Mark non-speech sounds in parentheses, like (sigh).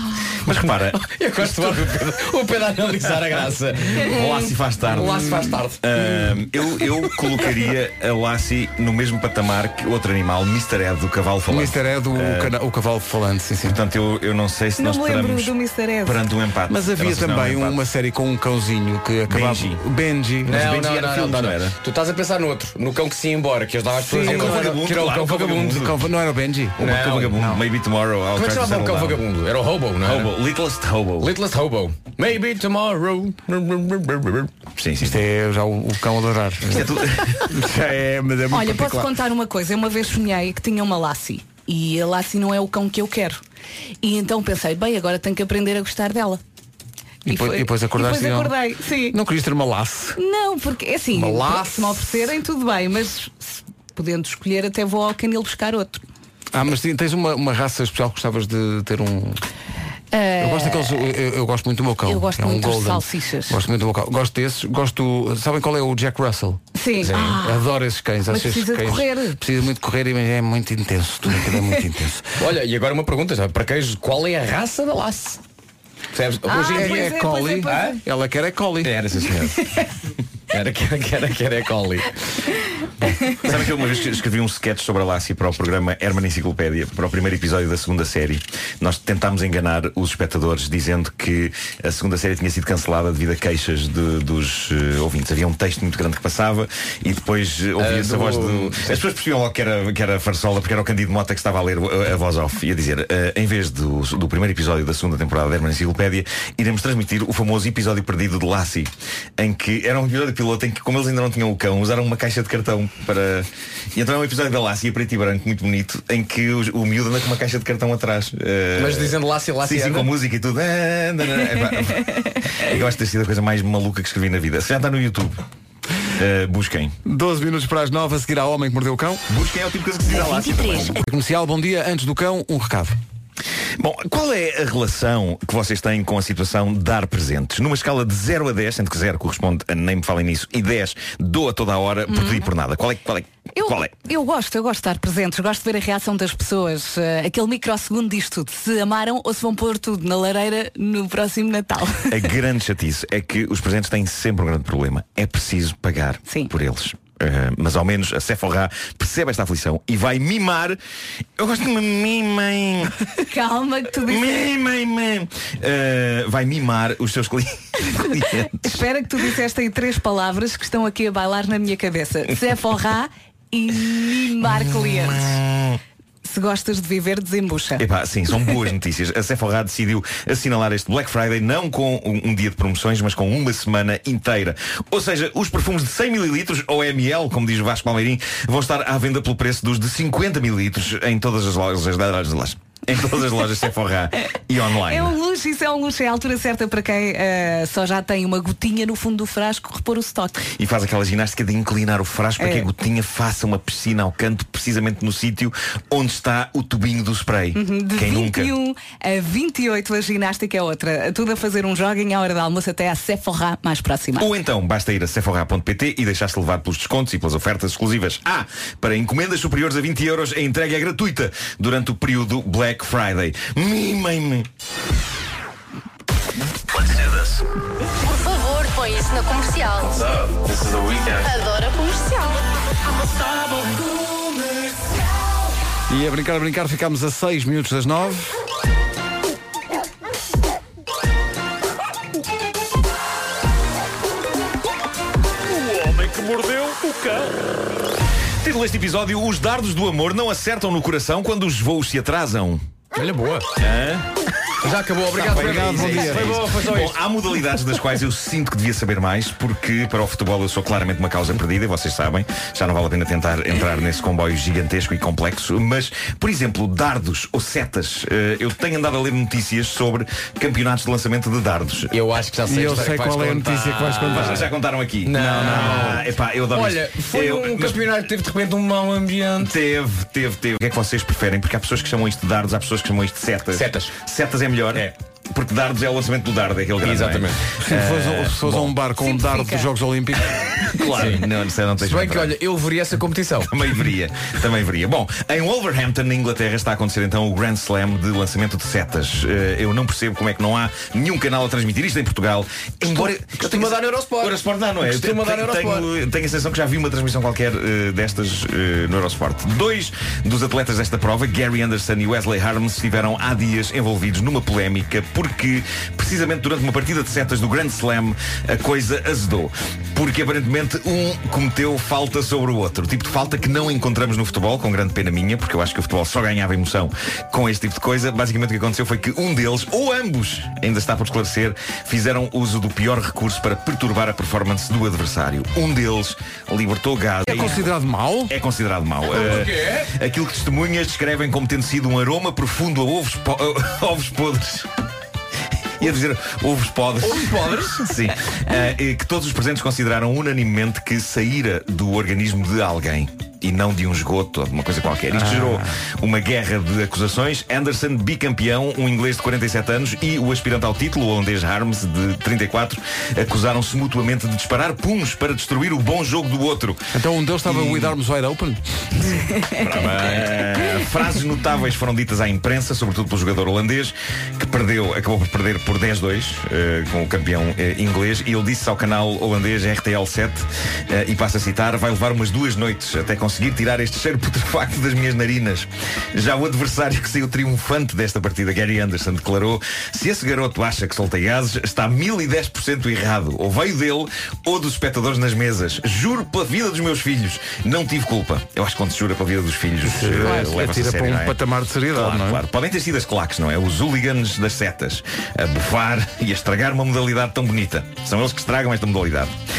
Mas repara, (laughs) Eu gosto de ver o Pedro- (laughs) o Pedro a analisar a graça o Lassi faz tarde. O Laço Faz Tarde Ahm, Ah, eu, eu colocaria a Lassie no mesmo patamar que outro animal, Mr. Ed, do cavalo O falante. Ah, Mr. Ed, o, cana- o cavalo falante, sim, sim. Portanto, eu, eu não sei se Não nós me lembro estaremos do Mr. Ed. perante um empate. Mas Eu havia não sei se não é um também empate. uma série com um cãozinho que acabava. Benji. Benji Não, Benji. não, era não, filme, não não, não. era? Tu estás a pensar no outro, no cão que se ia embora, que ajudava as pessoas Sim, a o cão embora, vagabundo, que era o claro, cão o cão vagabundo. vagabundo. Cão- Não era o Benji? O Não, Cão Vagabundo, não. Maybe (laughs) Tomorrow. Como é que se chamava o cão vagabundo? Era o Hobo, não era? Hobo, Littlest Hobo. Littlest Hobo. Maybe tomorrow. Sim, sim. Isto é já o, o cão a ladrar. Isto é tudo. já (laughs) é, mas é muito Olha, posso particular. contar uma coisa. Eu uma vez sonhei que tinha uma Lassie. E a Lassie não é o cão que eu quero. E então pensei, bem, agora tenho que aprender a gostar dela. E, depois- foi- e depois acordaste depois não- acordei, sim. Não querias ter uma lace. Não, porque é assim, Uma Lassie. se me oferecerem, tudo bem, mas se podendo escolher, até vou ao canil buscar outro. Ah, mas tens uma, uma raça especial que gostavas de ter um. Eh, Eu gosto daqueles. Eu, eu- eu gosto muito do meu cão. Eu gosto é um muito dos golden. salsichas. Gosto muito do meu cão. Gosto desses. Gosto. Sabem qual é o Jack Russell? Sim. Ah. Adoro esses cães. Mas acho esses precisa de cães- correr. Precisa muito de correr e é muito intenso. Tudo aquilo é muito intenso. Olha, e agora uma pergunta já para queijo, qual é a raça da lace? Percebes? Ah, Hoje em pois dia é, pois é, Collie. pois é. Ela quer é collie. Era, sim, senhor. (laughs) Era, quer, quer, quer é collie. Sabe que eu uma vez escrevi um sketch sobre a Lassie para o programa Herman Enciclopédia, para o primeiro episódio da segunda série. Nós tentámos enganar os espectadores dizendo que a segunda série tinha sido cancelada devido a queixas de- dos eh, ouvintes. Havia um texto muito grande que passava e depois eh, ouvia-se Ah, a do- voz do. As pessoas percebiam logo que era, que era farsola porque era o Candido Mota que estava a ler a, a voz off e a dizer, eh, em vez do, do primeiro episódio da segunda temporada da Herman Enciclopédia, iremos transmitir o famoso episódio perdido de Lassie, em que era um episódio piloto em que, como eles ainda não tinham o cão, usaram uma caixa de cartão para. E então é um episódio da Lassie a preto e branco, muito bonito, em que os- o, miúdo anda com uma caixa de cartão atrás. eh, Mas dizendo Lassie, Lassie é Sim, sim, anda? com a música e tudo. Ah, não, não, é pá. (laughs) Eu acho que ter sido a coisa mais maluca que escrevi na vida. Se já está no YouTube, eh, busquem. 12 minutos para as 9 a seguir ao Homem que Mordeu o Cão. Busquem é o tipo de coisa que se diz à Lassie também. Comercial, bom dia. Antes do cão, um recado. Bom, qual é a relação que vocês têm com a situação de dar presentes? Numa escala de 0 a 10, sendo que 0 corresponde a nem me falem nisso, e 10 dou a toda a hora por pedir por nada. Qual é? Qual é? Eu, Qual é? eu gosto, eu gosto de estar presentes, gosto de ver a reação das pessoas. eh, aquele microsegundo diz tudo. Se amaram ou se vão pôr tudo na lareira no próximo Natal. (laughs) A grande chatice é que os presentes têm sempre um grande problema. É preciso pagar por eles. Eh, mas ao menos a Sephora percebe esta aflição e vai mimar. Eu gosto de uma mimem. Calma que tu disseste. Mimem, mim. Eh, vai mimar os seus clientes. Espera que tu disseste aí três palavras que estão aqui a bailar na minha cabeça. Sephora e mimar clientes. Se gostas de viver, desembucha. Epá, sim, são boas notícias. A Sephora decidiu assinalar este Black Friday não com um, um dia de promoções, mas com uma semana inteira. Ou seja, os perfumes de 100 ml ou ml, como diz Vasco Palmeirim, vão estar à venda pelo preço dos de 50 ml em todas as lojas da- das- das- em todas as lojas Sephora e online. É um luxo, isso é um luxo. É a altura certa para quem eh, só já tem uma gotinha no fundo do frasco repor o estoque. E faz aquela ginástica de inclinar o frasco para É. que a gotinha faça uma piscina ao canto, precisamente no sítio onde está o tubinho do spray. Uhum, De Quem nunca? 21 a 28 a ginástica é outra. Tudo a fazer um joguinho à hora de almoço até à Sephora mais próxima. Ou então basta ir a sephora.pt e deixar-se levar pelos descontos e pelas ofertas exclusivas. Ah, para encomendas superiores a 20 euros, a entrega é gratuita durante o período Black Friday. Mimem-me. Por favor, põe isso na comercial. Adoro a comercial. E a brincar, a brincar, ficámos a 6 minutos das 9. O homem que mordeu o cão. Título deste episódio: Os dardos do amor não acertam no coração quando os voos se atrasam. Olha, boa. Já acabou, obrigado, foi, obrigado, isso, bom é isso, dia. é Foi isso. boa, foi só Bom, isto. há modalidades das quais eu sinto que devia saber mais, porque para o futebol eu sou claramente uma causa perdida, e vocês sabem, já não vale a pena tentar entrar nesse comboio gigantesco e complexo, mas, por exemplo, dardos ou setas, eh, eu tenho andado a ler notícias sobre campeonatos de lançamento de dardos. Eu acho que já sei é E a história que vais contar. Vocês já contaram aqui. Não, Ah, não. epá, eu adoro Olha, isto. foi Eu- um mas- campeonato que teve de repente um mau ambiente. Teve, teve, teve. O que é que vocês preferem? Porque há pessoas que chamam isto de dardos, há pessoas que chamam isto de setas. Setas. Setas é melhor? É. Porque dardos é o lançamento do dardo, é aquele grande. Exatamente. Se fores a- se fores a um bar com um dardo dos Jogos Olímpicos. (laughs) Claro, Sim. não, isso é não tens Se bem que, olha, eu veria essa competição. (laughs) Também veria, também veria. Bom, em Wolverhampton, na Inglaterra, está a acontecer então o Grand Slam de lançamento de setas. Eh, Eu não percebo como é que não há nenhum canal a transmitir isto em Portugal. Embora eu tenho- Costuma dar no Eurosport. Eurosport dá, não é? Costuma Eu tenho- dar no Eurosport. Tenho, tenho a sensação que já vi uma transmissão qualquer eh, destas eh, no Eurosport. Dois dos atletas desta prova, Gary Anderson e Wesley Harms, estiveram há dias envolvidos numa polémica por porque, precisamente durante uma partida de setas do Grand Slam, a coisa azedou. Porque aparentemente um cometeu falta sobre o outro. O tipo de falta que não encontramos no futebol, com grande pena minha, porque eu acho que o futebol só ganhava emoção com este tipo de coisa. Basicamente o que aconteceu foi que um deles, ou ambos, ainda está por esclarecer, fizeram uso do pior recurso para perturbar a performance do adversário. Um deles libertou gás. É considerado mau? É considerado mau. Eh, aquilo que testemunhas descrevem como tendo sido um aroma profundo a ovos, po- (laughs) a ovos podres. Ia dizer ovos podres. Ovos podres? (laughs) Sim. Eh, eh, que todos os presentes consideraram unanimemente que saíra do organismo de alguém e não de um esgoto ou de uma coisa qualquer. Isto Ah. gerou uma guerra de acusações. Anderson, bicampeão, um inglês de 47 anos e o aspirante ao título, o holandês Harms, de 34, acusaram-se mutuamente de disparar puns para destruir o bom jogo do outro. Então um deles estava with arms wide open? Ah, frases notáveis foram ditas à imprensa, sobretudo pelo jogador holandês, que perdeu, acabou por perder por 10-2 eh, com o campeão eh, inglês, e ele disse ao canal holandês RTL7, eh, e passo a citar, vai levar umas duas noites até conseguir tirar este cheiro putrefacto das minhas narinas. Já o adversário que saiu triunfante desta partida, Gary Anderson, declarou, se esse garoto acha que soltei gases, está 1010% errado. Ou veio dele, ou dos espectadores nas mesas. Juro pela vida dos meus filhos, não tive culpa. Eu acho que quando se jura pela vida dos filhos, Sim, claro. eh, leva-se a Atira sério, para um não é? patamar de seriedade, Claro, não é? claro. Podem ter sido as claques, não é? Os hooligans das setas a bufar e a estragar uma modalidade tão bonita. São eles que estragam esta modalidade.